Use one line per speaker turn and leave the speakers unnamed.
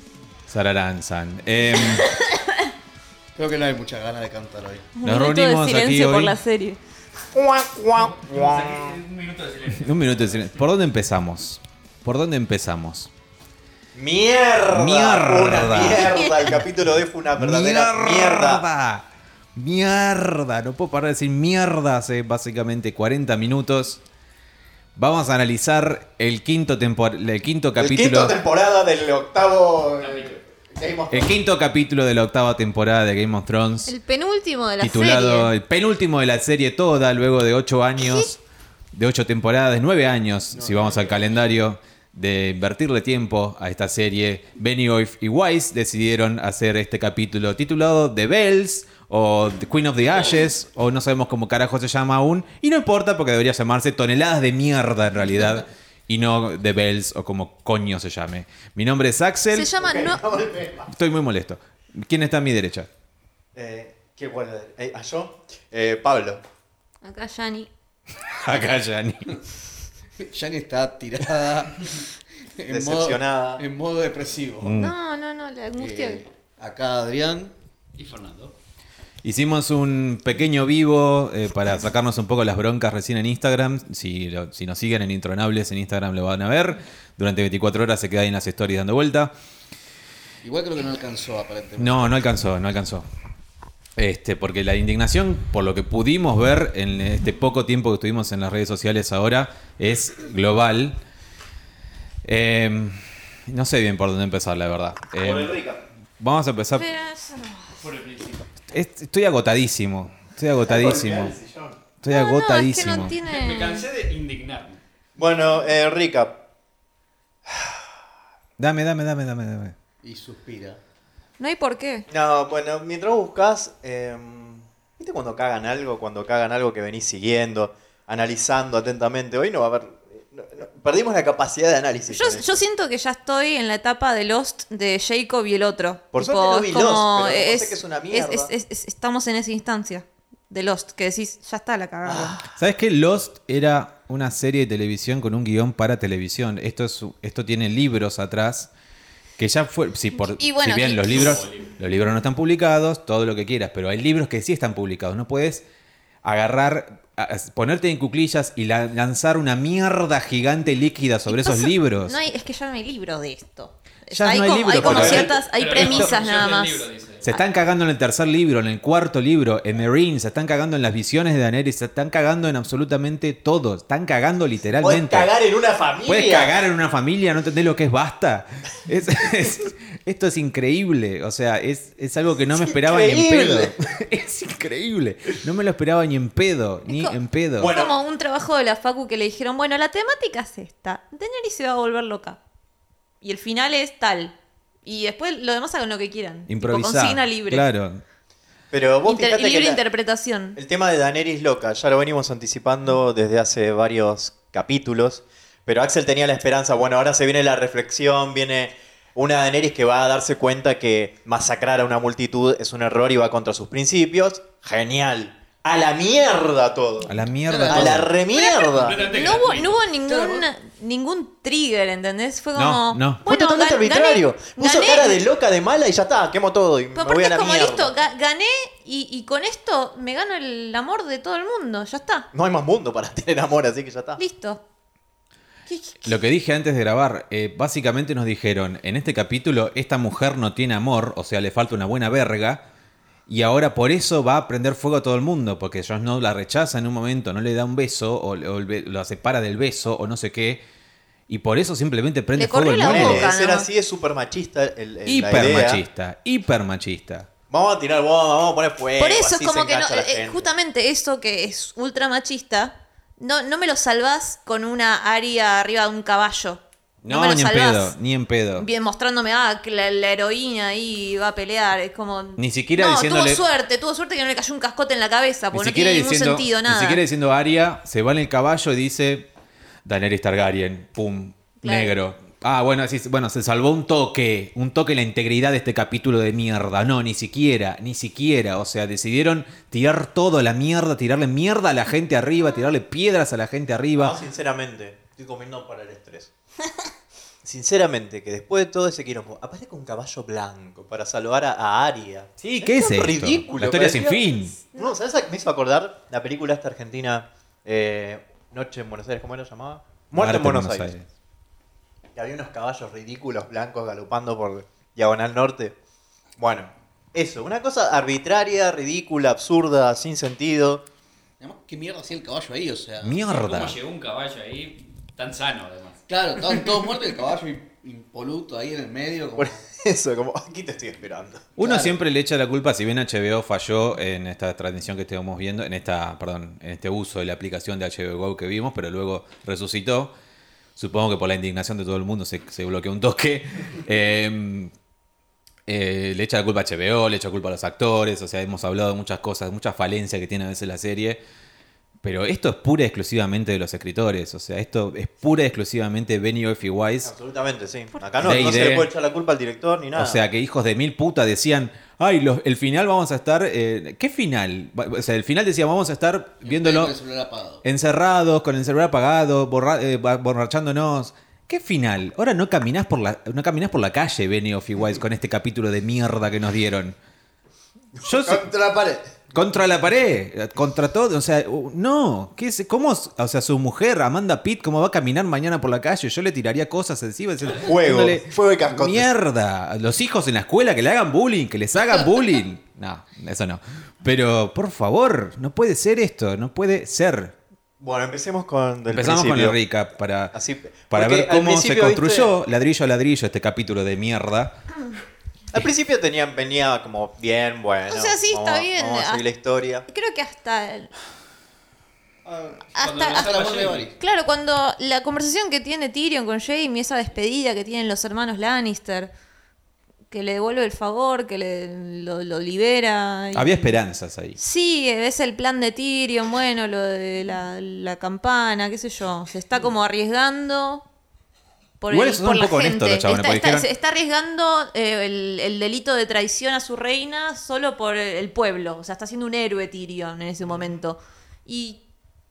Sararán, san. Em,
Creo que no hay muchas ganas de cantar hoy.
nos reunimos
de
aquí
silencio por
hoy.
la serie.
Un minuto de silencio. ¿Por dónde empezamos? ¿Por dónde empezamos?
Mierda.
Mierda.
Una mierda. El capítulo de hoy fue una verdadera mierda.
Mierda. Mierda. No puedo parar de decir mierda hace básicamente 40 minutos. Vamos a analizar el quinto, tempor- el quinto
El
capítulo.
quinto temporada del octavo eh, Game of
El quinto capítulo de la octava temporada de Game of Thrones,
El penúltimo de la
titulado
serie.
el penúltimo de la serie toda, luego de ocho años, de ocho temporadas, nueve años, si vamos al calendario, de invertirle tiempo a esta serie. Benioff y Weiss decidieron hacer este capítulo titulado The Bells o The Queen of the Ashes, o no sabemos cómo carajo se llama aún, y no importa porque debería llamarse Toneladas de Mierda en realidad. Y no The Bells o como coño se llame. Mi nombre es Axel.
Se llama no,
Estoy muy molesto. ¿Quién está a mi derecha?
Eh, ¿Qué bueno? Eh, ¿A yo? Eh, Pablo.
Acá Yani.
Acá, Yanni.
Yani está tirada. en modo-
Decepcionada.
en modo depresivo.
Mm.
Mm.
No, no, no, la angustia.
Eh, acá Adrián.
Hicimos un pequeño vivo eh, para sacarnos un poco las broncas recién en Instagram. Si, lo- si nos siguen en Intronables en Instagram lo van a ver. Durante 24 horas se queda ahí en las stories dando vuelta.
Igual creo que no alcanzó aparentemente.
No, no alcanzó, no alcanzó. Este, porque la indignación, por lo que pudimos ver en este poco tiempo que estuvimos en las redes sociales ahora, es global. Em, no sé bien por dónde empezar, la verdad. Em, vamos a empezar.
Pero eso no.
Est- Estoy agotadísimo. Estoy agotadísimo. Estoy
No, no, es que
agotadísimo.
no
Me
tiene.
cansé de indignarme.
Bueno, eh, recap.
Dame, dame, dame, dame, dame.
Y suspira.
No hay por qué.
No, bueno, mientras buscas, em, ¿viste cuando cagan algo? Cuando cagan algo que venís siguiendo, analizando atentamente. Hoy no va a haber. eh, no- no- perdimos la capacidad de análisis.
Yo,
con esto.
yo siento que ya estoy en la etapa de Lost de Jacob y el otro.
Por
Tipo,
suerte no vi
es
Lost,
como
pero me
es,
parece que es una
es-
mierda.
es- es- es- estamos en esa instancia de Lost que decís, ya está la cagada.
¿Sabes que Lost era una serie de televisión con un guión para televisión? Esto, es, esto tiene libros atrás que ya fue. Si, por,
Y bueno,
si bien
y-
los libros, los libros no están publicados, todo lo que quieras, pero hay libros que sí están publicados. No puedes agarrar, a- a- ponerte en cuclillas y la- lanzar una mierda gigante líquida sobre
Y
esos
pasa-
libros.
No hay, es que ya no hay libro de esto.
Ya
hay
no hay
como,
libro,
hay como
pero-
ciertas, hay
Pero
premisas
esto-
nada
yo
más.
del libro, dice.
Se están cagando en el tercer libro, en el cuarto libro, en Marine, se están cagando en las visiones de Daenerys, se están cagando en absolutamente todo, están cagando
Podés
literalmente.
cagar en una familia.
Puedes cagar en una familia, no entendés lo que es basta. Es- es- esto es increíble, o sea, es, es algo que no me esperaba ni en
increíble.
pedo. Es increíble, no me lo esperaba ni en pedo, ni
co-
en pedo.
Bueno.
Es como un trabajo de la Facu que le dijeron, bueno, la temática es esta. Daenerys se va a volver loca. Y el final es tal. Y después lo demás hagan lo que quieran. Tipo,
Improvisar.
consigna libre.
Claro.
Pero vos
Inter-
fijate que
libre
la-
interpretación.
El tema de Daenerys loca, ya lo venimos anticipando desde hace varios capítulos, pero Axel tenía la esperanza, bueno, ahora se viene la reflexión, viene una Daenerys que va a darse cuenta que masacrar a una multitud es un error y va contra sus principios. Genial. A la mierda todo.
A la mierda.
A la
todo.
remierda.
Completamente
No hubo,
gratuito.
no hubo ningún, ningún trigger, ¿entendés? Fue como.
No, no.
bueno,
Fue totalmente
gan-
arbitrario.
gané-
Puso
gané.
cara de loca, de mala y ya está, quemo todo y me
Pero aparte
voy a la
es como,
mierda.
listo, ga- gané y, y con esto me gano el amor de todo el mundo. Ya está.
No hay más mundo para tener amor, así que ya está.
Listo.
Lo que dije antes de grabar, eh, básicamente nos dijeron, en este capítulo esta mujer no tiene amor, o sea, le falta una buena verga, y ahora por eso va a prender fuego a todo el mundo, porque Jon Snow la rechaza en un momento, no le da un beso, o, o el be- la separa del beso, o no sé qué, y por eso simplemente prende
Le corrió
fuego el
la
mundo.
Ponele,
boca,
ser
¿no?
así es súper machista. El, el- la
Hiper
idea.
machista, hiper machista.
Vamos a tirar bomba, vamos a poner fuego.
Por eso
así
es como
se
que no.
engancha la
eh,
gente.
justamente eso que es ultra machista, no, no me lo salvás con una área arriba de un caballo.
No,
me lo
ni en
salvás.
pedo, ni en pedo.
Bien, mostrándome, ah, que la, la heroína ahí va a pelear. Es como.
Ni siquiera
no,
diciéndole-
Tuvo suerte, tuvo suerte que no le cayó un cascote en la cabeza,
Ni
porque Ah, pues no
siquiera,
tiene ningún
diciendo,
sentido,
ni
nada.
siquiera diciendo Aria, se va en el caballo y dice Daenerys Targaryen, pum,
Claro.
negro. Ah, bueno, sí, bueno, se salvó un toque, un toque la integridad de este capítulo de mierda. No, ni siquiera, ni siquiera. O sea, decidieron tirar todo a la mierda, tirarle mierda a la gente arriba, tirarle piedras a la gente
No,
arriba.
sinceramente, estoy comiendo para el estrés. Sinceramente, que después de todo ese quilombo, aparezca un caballo blanco para salvar a, a Aria.
Sí, ¿qué es
tan
esto?
ridículo,
La historia sin
parecía-
fin.
No, ¿sabes a qué me hizo acordar? La película esta argentina, eh, Noche en Buenos Aires, ¿cómo era llamada? Muerte en Buenos, Aires. Que había unos caballos ridículos blancos galopando por Diagonal Norte. Bueno, eso, una cosa arbitraria, ridícula, absurda, sin sentido.
Además, ¿qué mierda hacía el caballo ahí? O sea.
Mierda.
¿Cómo llegó un caballo ahí tan sano, además?
Claro, estaban todos muertos y el caballo im- impoluto ahí en el medio. Como...
Por eso, como, aquí te estoy esperando.
Uno
Claro.
siempre le echa la culpa, si bien HBO falló en esta transmisión que estamos viendo, en esta, perdón, en este uso de la aplicación de HBO Go que vimos, pero luego resucitó. Supongo que por la indignación de todo el mundo se, se bloqueó un toque. Eh, eh, le echa la culpa a HBO, le echa la culpa a los actores, o sea, hemos hablado de muchas cosas, muchas falencias que tiene a veces la serie. Pero esto es pura y exclusivamente de los escritores, o sea, esto es pura y exclusivamente Benioff y Wise.
Absolutamente, sí. Acá no,
D&D.
no se le puede echar la culpa al director ni nada.
O sea, que hijos de mil puta decían, ay, los- el final vamos a estar... eh, ¿Qué final? Va- O sea, el final decía, vamos a estar viéndolo
Con el celular apagado.
Eh,
encerrados, con el celular apagado, borra- eh, ba- borrachándonos. ¿Qué final? Ahora no caminás por la, no caminás por la calle, Benioff y Wise, con este capítulo de mierda que nos dieron. Yo sé-
Contra la pared.
contra la pared, contra todo, o sea, u- no, ¿qué es? ¿Cómo? es? O sea, su mujer, Amanda Pitt, ¿cómo va a caminar mañana por la calle? Yo le tiraría cosas encima. decir,
Fuego,
dándole-
fuego y cascotes.
Mierda, los hijos en la escuela que le hagan bullying, que les hagan bullying. No, eso no. Pero, por favor, no puede ser esto, no puede ser.
Bueno, empecemos con del
Empezamos
principio.
con el recap para,
Así-
para
porque
ver
al
cómo se
principio,
construyó ladrillo a ladrillo este capítulo de mierda.
Al principio tenía, venía como bien, bueno.
O sea, sí, está
vamos-
bien.
Vamos a seguir la historia.
Creo que hasta el-
Cuando
Hasta-
lo
Hasta la
salva
muerte de
Jamie.
Varys.
Claro, cuando la conversación que tiene Tyrion con Jaime, esa despedida que tienen los hermanos Lannister, que le devuelve el favor, que le, lo, lo libera. y-
Había esperanzas ahí.
Sí, es el plan de Tyrion, bueno, lo de la, la campana, qué sé yo. Se está como arriesgando. Por
Igual
el,
son
por
un
la
poco
gente.
honestos los chabones,
está,
porque
está-
dijeron-
se está arriesgando eh, el, el delito de traición a su reina solo por el pueblo. O sea, está siendo un héroe Tyrion en ese momento. Y.